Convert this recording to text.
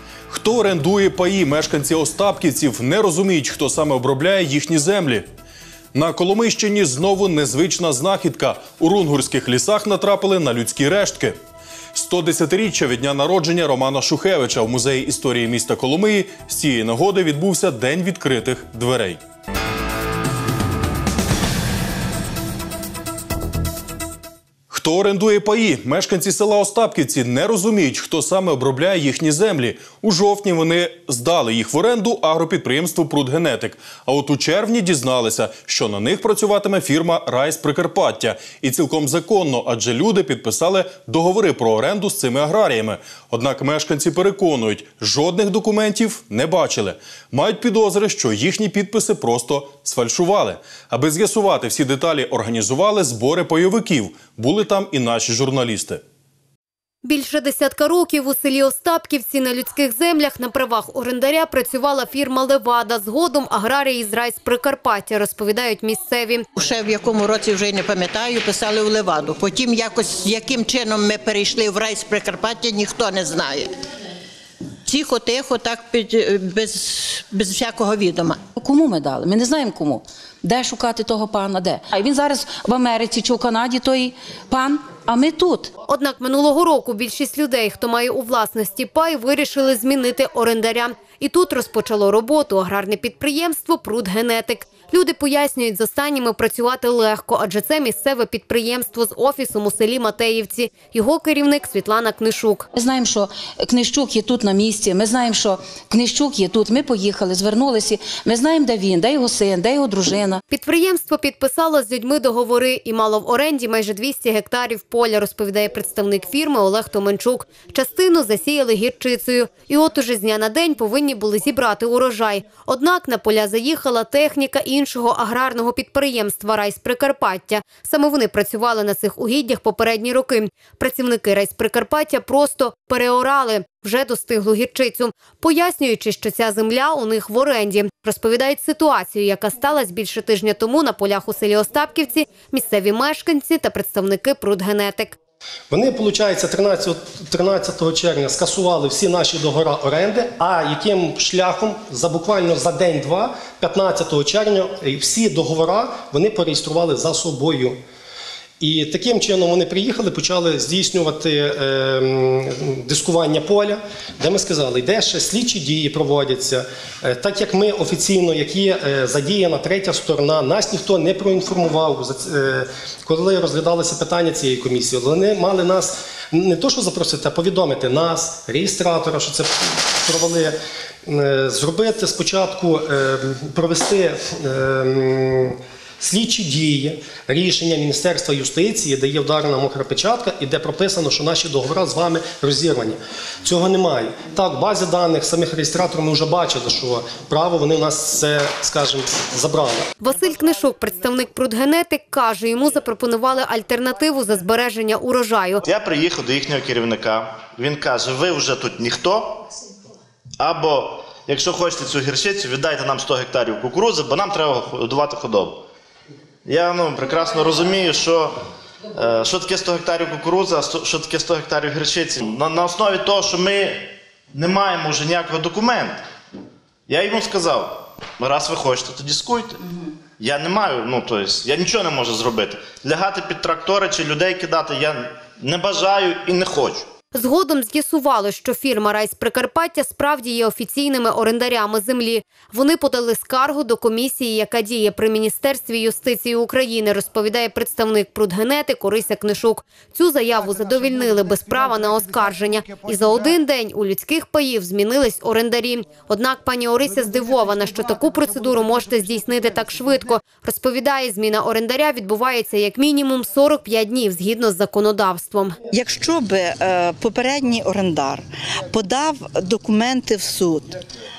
Хто орендує паї мешканці Остапківців не розуміють, хто саме обробляє їхні землі. На Коломийщині знову незвична знахідка. У рунгурських лісах натрапили на людські рештки. 110-річчя від дня народження Романа Шухевича в музеї історії міста Коломиї з цієї нагоди відбувся День відкритих дверей. Хто орендує паї? Мешканці села Остапківці не розуміють, хто саме обробляє їхні землі. У жовтні вони здали їх в оренду агропідприємству Прудгенетик. А от у червні дізналися, що на них працюватиме фірма Райс Прикарпаття. І цілком законно, адже люди підписали договори про оренду з цими аграріями. Однак мешканці переконують, жодних документів не бачили. Мають підозри, що їхні підписи просто сфальшували. Аби з'ясувати всі деталі, організували збори пайовиків. Були там і наші журналісти. Більше десятка років у селі Остапківці на людських землях на правах орендаря працювала фірма Левада. Згодом аграрії з Райс Прикарпаття розповідають місцеві. Ще в якому році вже й не пам'ятаю, писали в Леваду. Потім якось яким чином ми перейшли в рай з Прикарпаття, ніхто не знає. Тихо-тихо, так під, без, без всякого відома. Кому ми дали? Ми не знаємо кому. Де шукати того пана, де? А він зараз в Америці чи в Канаді той пан, а ми тут. Однак минулого року більшість людей, хто має у власності пай, вирішили змінити орендаря. І тут розпочало роботу аграрне підприємство «Прудгенетик». Люди пояснюють, з останніми працювати легко, адже це місцеве підприємство з офісом у селі Матеївці. Його керівник Світлана Книшук. Ми знаємо, що Книщук є тут на місці. Ми знаємо, що Книщук є тут. Ми поїхали, звернулися. Ми знаємо, де він, де його син, де його дружина. Підприємство підписало з людьми договори і мало в оренді майже 200 гектарів поля, розповідає представник фірми Олег Томенчук. Частину засіяли гірчицею. І от уже з дня на день повинні були зібрати урожай. Однак на поля заїхала техніка іншого аграрного підприємства Райс Прикарпаття. Саме вони працювали на цих угіддях попередні роки. Працівники Райс Прикарпаття просто переорали вже достиглу гірчицю, пояснюючи, що ця земля у них в оренді. Розповідають ситуацію, яка сталася більше тижня тому на полях у селі Остапківці, місцеві мешканці та представники Прудгенетик. Вони, виходить, 13, 13 червня скасували всі наші договори оренди, а яким шляхом за буквально за день-два, 15 червня, всі договори вони пореєстрували за собою. І таким чином вони приїхали, почали здійснювати е, дискування поля, де ми сказали, йде ще слідчі дії проводяться. Е, так як ми офіційно, як є е, задіяна третя сторона, нас ніхто не проінформував, коли розглядалося питання цієї комісії. Вони мали нас не то, що запросити, а повідомити нас, реєстратора, що це провели. Зробити спочатку, провести. Слідчі дії, рішення Міністерства юстиції, де є вдарена мокра печатка і де прописано, що наші договори з вами розірвані. Цього немає. Так, в базі даних самих реєстраторів ми вже бачили, що право вони у нас це, скажімо, забрали. Василь Книшук, представник Прудгенетик, каже, йому запропонували альтернативу за збереження урожаю. Я приїхав до їхнього керівника. Він каже: ви вже тут ніхто. Або, якщо хочете цю гірчицю, віддайте нам 100 гектарів кукурудзи, бо нам треба годувати худобу. Я ну, прекрасно розумію, що, е, що таке 100 гектарів кукурудзи, що таке 100 гектарів гірчиці. На, на основі того, що ми не маємо вже ніякого документу, я йому сказав: раз ви хочете, то дискуйте. Я не маю, ну тобто, я нічого не можу зробити. Лягати під трактори чи людей кидати я не бажаю і не хочу. Згодом з'ясувало, що фірма Райс Прикарпаття справді є офіційними орендарями землі. Вони подали скаргу до комісії, яка діє при міністерстві юстиції України, розповідає представник Прудгенети Корися Книшук. Цю заяву задовільнили без права на оскарження. І за один день у людських паїв змінились орендарі. Однак пані Орися здивована, що таку процедуру можете здійснити так швидко. Розповідає, зміна орендаря відбувається як мінімум 45 днів згідно з законодавством. Якщо би е, попередній орендар подав документи в суд